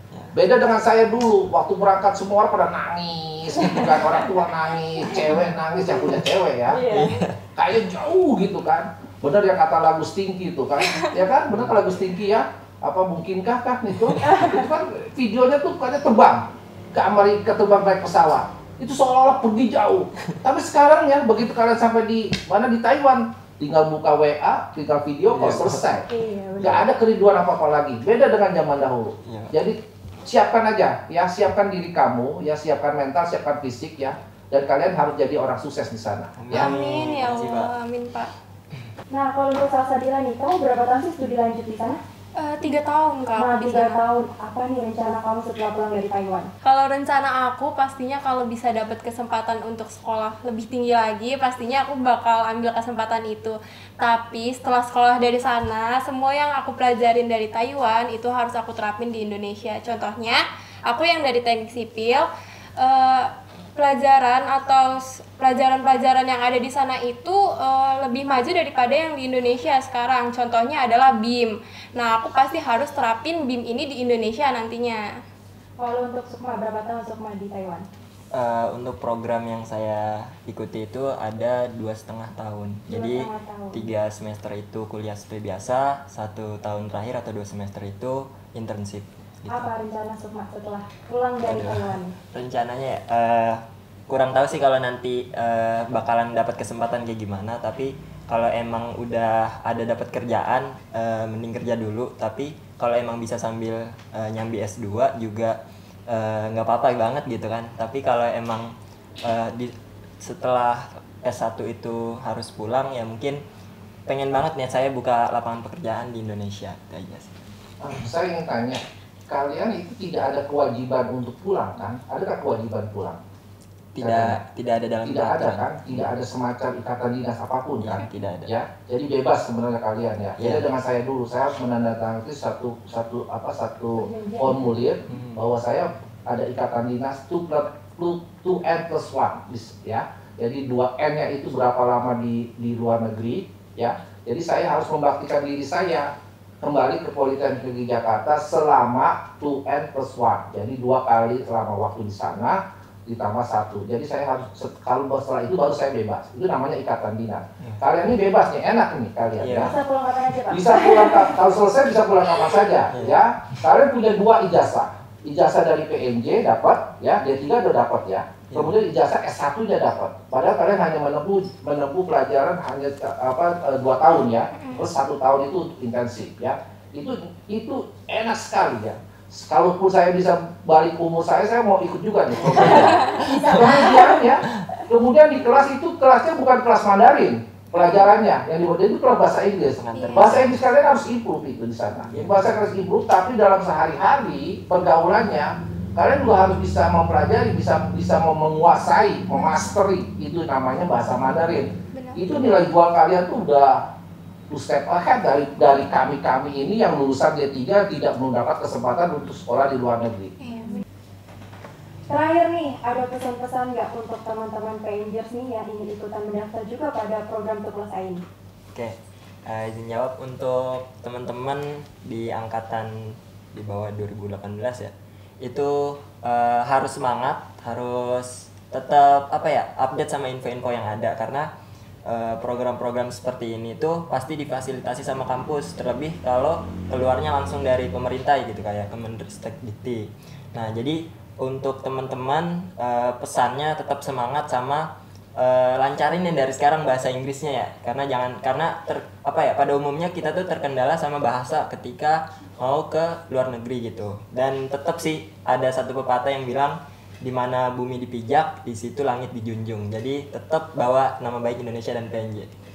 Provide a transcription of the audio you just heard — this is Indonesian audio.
Beda dengan saya dulu, waktu berangkat semua orang pada nangis gitu kan, orang tua nangis, cewek nangis yang punya cewek ya. Yeah. Kayak jauh gitu kan. Benar yang kata lagu Stinky itu kan, ya kan? Benar lagu Stinky ya? Apa mungkinkah kan itu? itu kan videonya tuh kayaknya terbang ke Amerika, terbang naik pesawat itu seolah-olah pergi jauh. Tapi sekarang ya begitu kalian sampai di mana di Taiwan, tinggal buka WA, tinggal video call iya, selesai. Iya, Gak ada keriduan apa-apa lagi. Beda dengan zaman dahulu. Iya. Jadi siapkan aja, ya siapkan diri kamu, ya siapkan mental, siapkan fisik ya. Dan kalian harus jadi orang sukses di sana. Amin. Ya. Amin ya Allah, amin Pak. Nah kalau untuk Salsa Dila nih, kamu berapa tahun sih studi lanjut di sana? Eh, tiga tahun kak Nah, tiga tahun. Apa nih rencana kamu setelah pulang dari Taiwan? Kalau rencana aku pastinya kalau bisa dapat kesempatan untuk sekolah lebih tinggi lagi, pastinya aku bakal ambil kesempatan itu. Tapi setelah sekolah dari sana, semua yang aku pelajarin dari Taiwan itu harus aku terapin di Indonesia. Contohnya, aku yang dari teknik sipil, eh, pelajaran atau pelajaran-pelajaran yang ada di sana itu eh, lebih maju daripada yang di Indonesia sekarang. Contohnya adalah BIM. Nah, aku pasti harus terapin BIM ini di Indonesia nantinya. Kalau untuk Sukma, berapa tahun Sukma di Taiwan? Eh, untuk program yang saya ikuti itu ada dua setengah tahun. Dua Jadi setengah tahun. tiga semester itu kuliah seperti biasa, satu tahun terakhir atau dua semester itu internship. Gitu. Apa rencana Sukma setelah pulang dari. Taiwan? Rencananya ya, eh, kurang tahu sih kalau nanti eh, bakalan dapat kesempatan kayak gimana. Tapi kalau emang udah ada dapat kerjaan, eh, mending kerja dulu. Tapi kalau emang bisa sambil eh, nyambi S2 juga nggak apa-apa banget gitu kan. Tapi kalau emang eh, di setelah S1 itu harus pulang ya mungkin pengen banget nih saya buka lapangan pekerjaan di Indonesia itu aja sih. Ah, saya ingin tanya, kalian itu tidak ada kewajiban untuk pulang kan? Adakah kewajiban pulang? Tidak tidak ada dalam Tidak ada kan? Tidak ada semacam ikatan dinas apa pun Ya, kan? tidak ada. Ya, jadi bebas sebenarnya kalian ya. Beda Iya. dengan saya dulu, saya harus menandatangani satu satu apa satu formulir Hmm. bahwa saya ada ikatan dinas 2 plus 2 2 n plus 1 ya. Jadi 2 n-nya itu berapa lama di di luar negeri ya. Jadi saya harus membaktikan diri saya kembali ke Politeknik Jakarta selama 2 n plus 1. Jadi dua kali selama waktu di sana ditambah satu. Jadi saya harus kalau setelah itu baru saya bebas. Itu namanya ikatan dinas. Kalian ini bebas nih, enak nih kalian Iya. ya. Bisa pulang kapan aja Pak? Bisa pulang ka- kalau selesai bisa pulang kapan saja Iya. ya. Kalian punya dua ijazah. Ijazah dari PNJ dapat ya, D3 udah dapat ya. Kemudian ijazah S1-nya dapat. Padahal kalian hanya menempuh menempuh pelajaran hanya apa eh, dua tahun ya. Terus satu tahun itu intensif ya. Itu itu enak sekali ya. Kalaupun saya bisa balik umur saya, saya mau ikut juga nih. Kemudian ya, kemudian di kelas itu kelasnya bukan kelas Mandarin, pelajarannya yang dibuat itu kelas bahasa Inggris. Bahasa Inggris kalian harus improve itu di sana. Iya. Bahasa harus improve, tapi dalam sehari-hari pergaulannya kalian juga harus bisa mempelajari, bisa bisa menguasai, memastery itu namanya bahasa Mandarin. Benar. Itu nilai jual kalian tuh udah two step ahead dari dari kami kami ini yang lulusan D3 tidak mendapat kesempatan untuk sekolah di luar negeri. Iya. Terakhir nih, ada pesan-pesan nggak untuk teman-teman Rangers nih yang ingin ikutan mendaftar juga pada program Tuklas A ini? Oke, eh, izin jawab untuk teman-teman di angkatan di bawah 2018 ya. Itu eh, harus semangat, harus tetap apa ya, update sama info-info yang ada karena eh, program-program seperti ini tuh pasti difasilitasi sama kampus, terlebih kalau keluarnya langsung dari pemerintah gitu kayak Kemenristek Dikti. Nah, jadi untuk teman-teman eh, pesannya tetap semangat sama eh, lancarin yang dari sekarang bahasa Inggrisnya ya. Karena jangan karena ter, apa ya pada umumnya kita tuh terkendala sama bahasa ketika mau ke luar negeri gitu. Dan tetap sih ada satu pepatah yang bilang di mana bumi dipijak di situ langit dijunjung. Jadi tetap bawa nama baik Indonesia dan PNJ